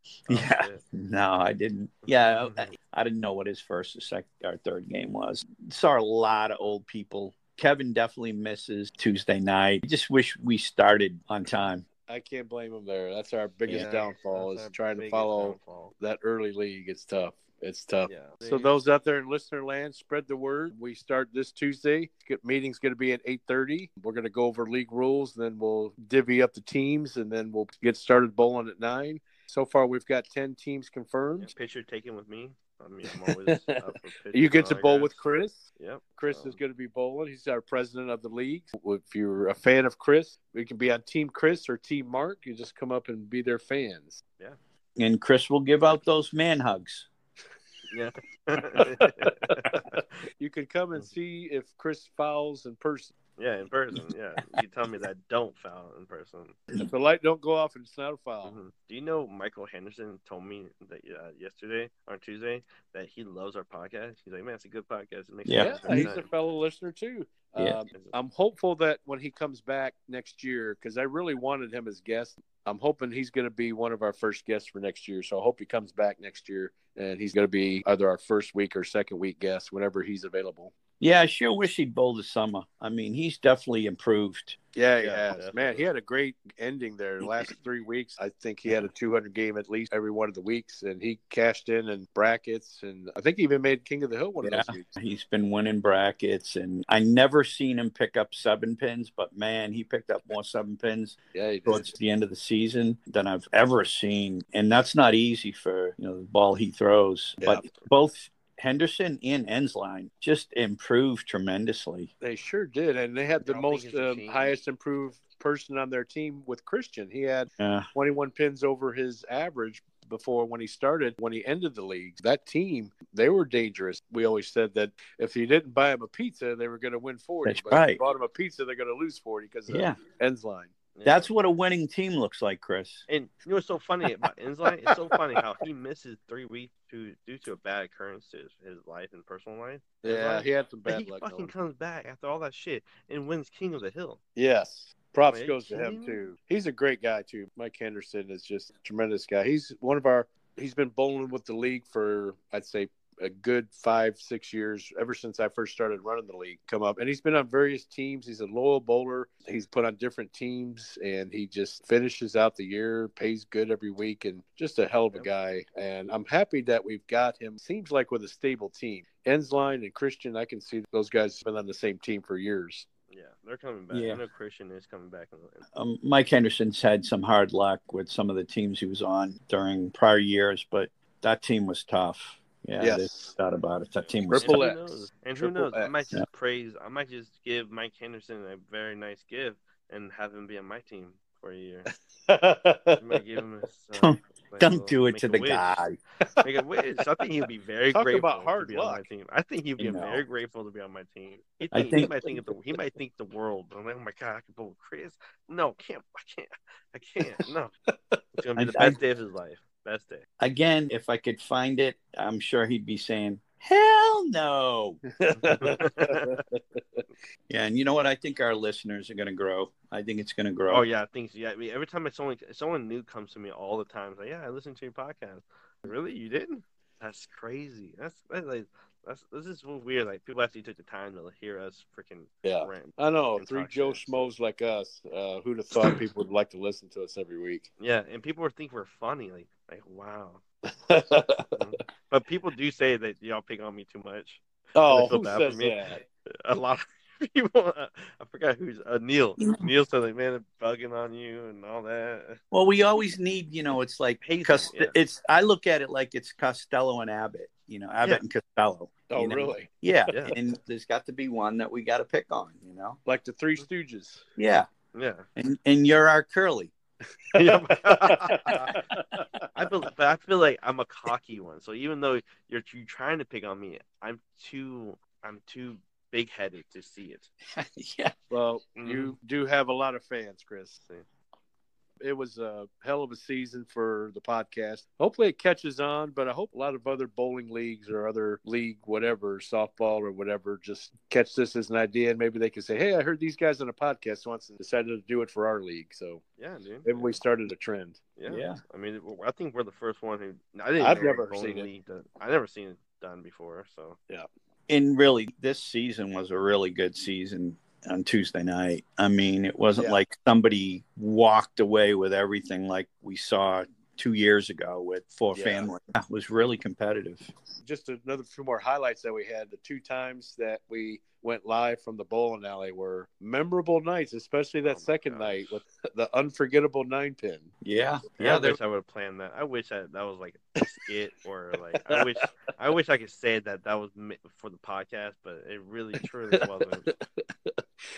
Oh, yeah, shit. no, I didn't. Yeah, I, I didn't know what his first or second or third game was. Saw a lot of old people. Kevin definitely misses Tuesday night. Just wish we started on time. I can't blame him there. That's our biggest Yeah, downfall that's is our trying to biggest follow downfall. that early league. It's tough. It's tough. Yeah. Oh. So those out there in listener land, spread the word. We start this Tuesday. Get- Meeting's going to be at eight thirty. We're going to go over league rules, then we'll divvy up the teams, and then we'll get started bowling at nine. So far, we've got ten teams Yeah, confirmed. picture taken with me. I mean, I'm always up for pictures You get and to all bowl that. with Chris. Yep. Chris Um, is going to be bowling. He's our president of the league. If you're a fan of Chris, we can be on Team Chris or Team Mark. You just come up and be their fans. And Chris will give out those man hugs. Yeah. You can come and see if Chris fouls in person. yeah, in person. Yeah. You tell me that don't foul in person. If the light don't go off and it's not a foul. Mhm. Do you know Michael Henderson told me that uh, yesterday on Tuesday that he loves our podcast? He's like, man, it's a good podcast. It makes me Yeah, Yeah. laugh every he's time." a fellow listener too. Yeah. Um, I'm hopeful that when he comes back next year, because I really wanted him as guest. I'm hoping he's going to be one of our first guests for next year. So I hope he comes back next year and he's going to be either our first week or second week guest whenever he's available. Yeah, I sure wish he'd bowl the summer. I mean, he's definitely improved. Yeah, Yeah, yeah, man, he definitely. had a great ending there. The Last three weeks, I think he had a 200 game at least every one of the weeks, and he cashed in and brackets, and I think he even made King of the Hill one Yeah. of those weeks. He's been winning brackets, and I never seen him pick up seven pins, but man, he picked up more seven pins Yeah, he did. towards the end of the season than I've ever seen, and that's not easy for you know the ball he throws. Yeah. But both Henderson and Ensline just improved tremendously. They sure did, and they had the I don't think most it's a um, change. highest improved person on their team with Christian. He had Yeah, 21 pins over his average before when he started. When he ended the league, that team they were dangerous. We always said that if you didn't buy him a pizza, they were going to win 40. That's but if you right. bought him a pizza, they're going to lose 40 because of yeah, ends line. Yeah. that's what a winning team looks like, Chris. And you know what's so funny about Insline? It's so funny how he misses three weeks to, due to a bad occurrence to his- his life and personal life. Yeah, he had some But bad he luck. fucking on him. comes back after all that shit and wins King of the Hill. Yes. Props Are you goes to him kidding me? too. He's a great guy too. Mike Henderson is just a tremendous guy. He's one of our he's been bowling with the league for I'd say a good five, six years, ever since I first started running the league, come up. And he's been on various teams. He's a loyal bowler. He's put on different teams and he just finishes out the year, pays good every week, and just a hell of a Yep. guy. And I'm happy that we've got him. Seems like with a stable team. Ensline and Christian, I can see those guys have been on the same team for years. Yeah, they're coming back. Yeah. I know Christian is coming back. in the- um, Mike Henderson's had some hard luck with some of the teams he was on during prior years, but that team was tough. Yeah, Yes. there's no doubt about it. That team was Triple tough. And who X. knows? And who Triple knows? I X. might just Yeah. praise. I might just give Mike Henderson a very nice gift and have him be on my team for a year. I might give him. A, uh, like a Don't little- do it make to a the wish. guy. Make a wish. I think he'd be very Talk grateful about hard to be on my luck. team. I think he'd be No. very grateful to be on my team. He, I think, he think- might think of the he might think the world. I'm like, oh my god, I can bowl with Chris. No, can't. I can't. I can't. No, it's gonna be I- the I- best day of his life. Best day. Again, if I could find it, I'm sure he'd be saying, Hell no. Yeah, and you know what? I think our listeners are going to grow. I think it's going to grow. Oh yeah, things. Yeah, I mean, every time it's someone someone new comes to me all the time. It's like, yeah, I listened to your podcast. Really, you didn't? That's crazy. That's that's like that's this is so weird. Like people actually took the time to hear us freaking Yeah. rant. I know and three talk Joe shit. schmoes like us. Uh, who'd have thought people would like to listen to us every week? Yeah, and people would think we're funny. Like like wow. But people do say that y'all pick on me too much. oh, I feel who bad for says me. that? A lot. people. I, I forgot who's uh, Neil. Neil said, like, man, they're bugging on you and all that. Well, we always need, you know, it's like Pacing, Cost- yeah. it's. I look at it like it's Costello and Abbott. You know, Abbott Yeah. and Costello. Oh, you know? really? Yeah. Yeah. And there's got to be one that we got to pick on. You know. Like the Three Stooges. Yeah. Yeah. And and you're our curly. I feel, but I feel like I'm a cocky one. So even though you're, you trying to pick on me, I'm too I'm too big headed to see it. yeah. Well, Mhm. you do have a lot of fans, Chris. It was a hell of a season for the podcast. Hopefully, it catches on, but I hope a lot of other bowling leagues or other league, whatever, softball or whatever, just catch this as an idea. And maybe they can say, Hey, I heard these guys on a podcast once and decided to do it for our league. So Yeah, dude. maybe we started a trend. yeah. Yeah. I mean, I think we're the first one who I didn't. I've know never Bowling seen it. League done- I never seen it done before. So And really, this season was a really good season on Tuesday night. I mean, it wasn't Yeah. like somebody walked away with everything like we saw two years ago with four Yeah. family. It was really competitive. Just another few more highlights that we had. The two times that we went live from the bowling alley were memorable nights, especially that Oh my second gosh. night with the unforgettable nine pin. Yeah. yeah, I there- wish I would have planned that. I wish that that was like a skit or like I wish I wish I could say that that was mi- for the podcast, but it really truly wasn't.